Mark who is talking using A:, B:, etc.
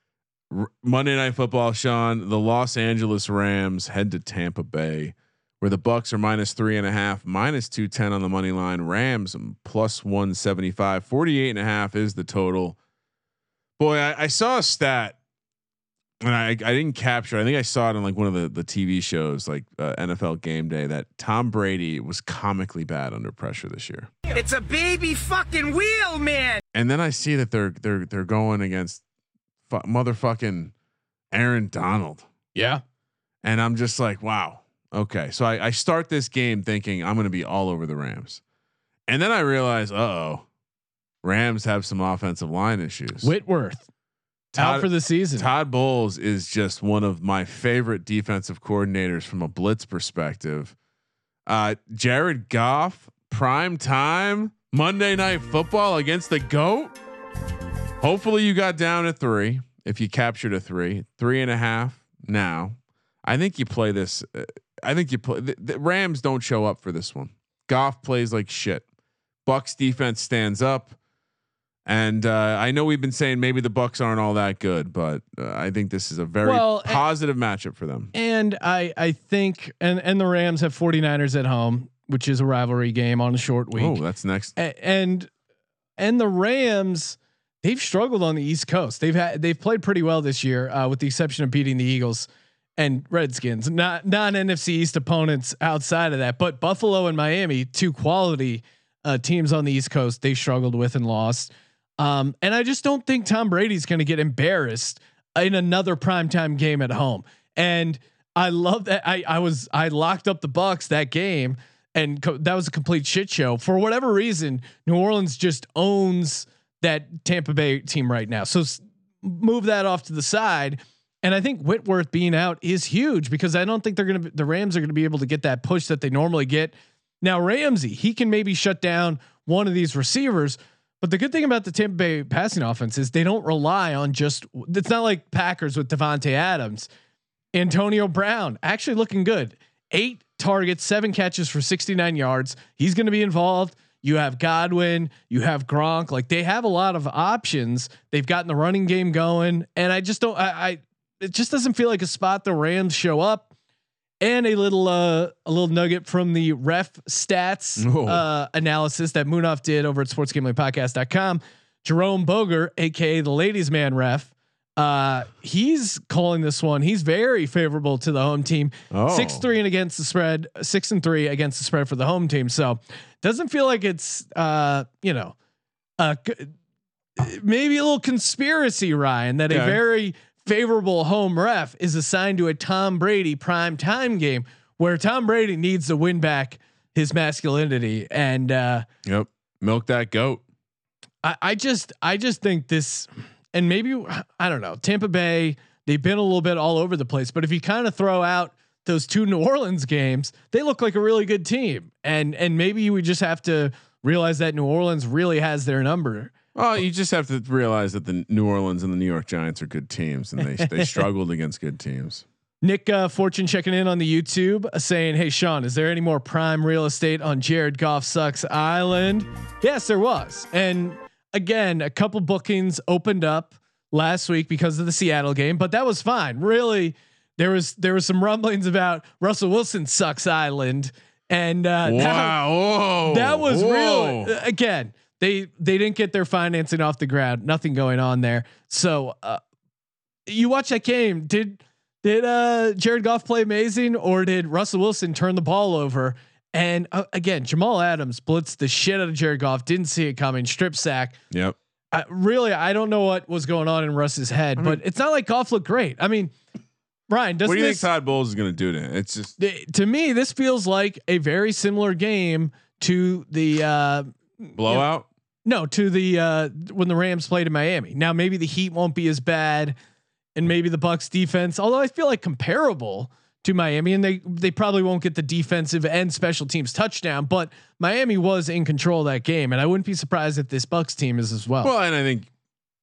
A: R- Monday Night Football, Sean. The Los Angeles Rams head to Tampa Bay, where the Bucks are minus three and a half, minus two ten on the money line. Rams plus one seventy five. Forty eight and a half is the total. Boy, I, I saw a stat and I, I didn't capture. it. I think I saw it on like one of the the TV shows, like uh, NFL Game Day, that Tom Brady was comically bad under pressure this year.
B: It's a baby fucking wheel, man.
A: And then I see that they're they're they're going against fu- motherfucking Aaron Donald,
C: Yeah,
A: and I'm just like, wow, okay. So I, I start this game thinking I'm going to be all over the Rams, and then I realize, uh oh, Rams have some offensive line issues.
C: Whitworth out
A: Todd-
C: for the season.
A: Todd Bowles is just one of my favorite defensive coordinators from a blitz perspective. Uh, Jared Goff, prime time Monday night football against the GOAT. Hopefully, you got down to three. If you captured a three, three and a half now, I think you play this. Uh, I think you play. The, the Rams don't show up for this one. Goff plays like shit. Bucks defense stands up. And uh, I know we've been saying maybe the Bucks aren't all that good, but uh, I think this is a very
C: Well, and-
A: positive matchup for them.
C: And I I think and and the Rams have 49ers at home, which is a rivalry game on a short week.
A: Oh, that's next.
C: A- and and the Rams they've struggled on the East Coast. They've had they've played pretty well this year, uh, with the exception of beating the Eagles and Redskins, not non NFC East opponents outside of that. But Buffalo and Miami, two quality uh, teams on the East Coast, they struggled with and lost. Um, and I just don't think Tom Brady's going to get embarrassed in another primetime game at home. And I love that. I I was I locked up the Bucks that game, and co- that was a complete shit show. For whatever reason, New Orleans just owns that Tampa Bay team right now. So s- move that off to the side. And I think Whitworth being out is huge because I don't think they're gonna the Rams are gonna be able to get that push that they normally get. Now Ramsey, he can maybe shut down one of these receivers. But the good thing about the Tampa Bay passing offense is they don't rely on just. It's not like Packers with Davante Adams. Antonio Brown actually looking good. Eight targets, seven catches for 69 yards. He's going to be involved. You have Godwin, you have Gronk. Like they have a lot of options. They've gotten the running game going, and I just don't. I, I it just doesn't feel like a spot the Rams show up. And a little uh, a little nugget from the ref stats uh, analysis that Moonoff did over at sportsgamblingpodcast.com. Jerome Boger, aka the ladies man ref, uh, he's calling this one. He's very favorable to the home team.
A: Oh.
C: Six three and against the spread, six and three against the spread for the home team. So doesn't feel like it's uh, you know, uh, maybe a little conspiracy, Ryan, that a very favorable home ref is assigned to a Tom Brady prime time game where Tom Brady needs to win back his masculinity. And uh,
A: Yep. Milk that goat.
C: I, I just I just think this and maybe I don't know, Tampa Bay, they've been a little bit all over the place, but if you kind of throw out those two New Orleans games, they look like a really good team. And and maybe we just have to realize that New Orleans really has their number.
A: Well, you just have to realize that the New Orleans and the New York Giants are good teams, and they they struggled against good teams.
C: Nick uh, Fortune checking in on the YouTube uh, saying, Hey, Sean, is there any more prime real estate on Jared Goff Sucks Island? Yes, there was. And again, a couple bookings opened up last week because of the Seattle game, but that was fine. Really, there was there was some rumblings about Russell Wilson Sucks Island. And uh, that-
A: Wow! Whoa!
C: that was
A: Whoa.
C: real. Uh, Again, they they didn't get their financing off the ground. Nothing going on there. So uh, you watch that game. Did did uh, Jared Goff play amazing, or did Russell Wilson turn the ball over? And uh, again, Jamal Adams blitzed the shit out of Jared Goff. Didn't see it coming. Strip sack.
A: Yep.
C: I, really, I don't know what was going on in Russ's head, but it's not like Goff looked great. I mean, Ryan, doesn't
A: What do you
C: this,
A: think Todd Bowles is going to do to it? It's just
C: to me this feels like a very similar game to the uh,
A: blowout.
C: No, to the uh when the Rams played in Miami. Now maybe the Heat won't be as bad, and maybe the Bucks defense, although I feel like comparable to Miami, and they they probably won't get the defensive and special teams touchdown, but Miami was in control that game, and I wouldn't be surprised if this Bucks team is as well.
A: Well, and I think,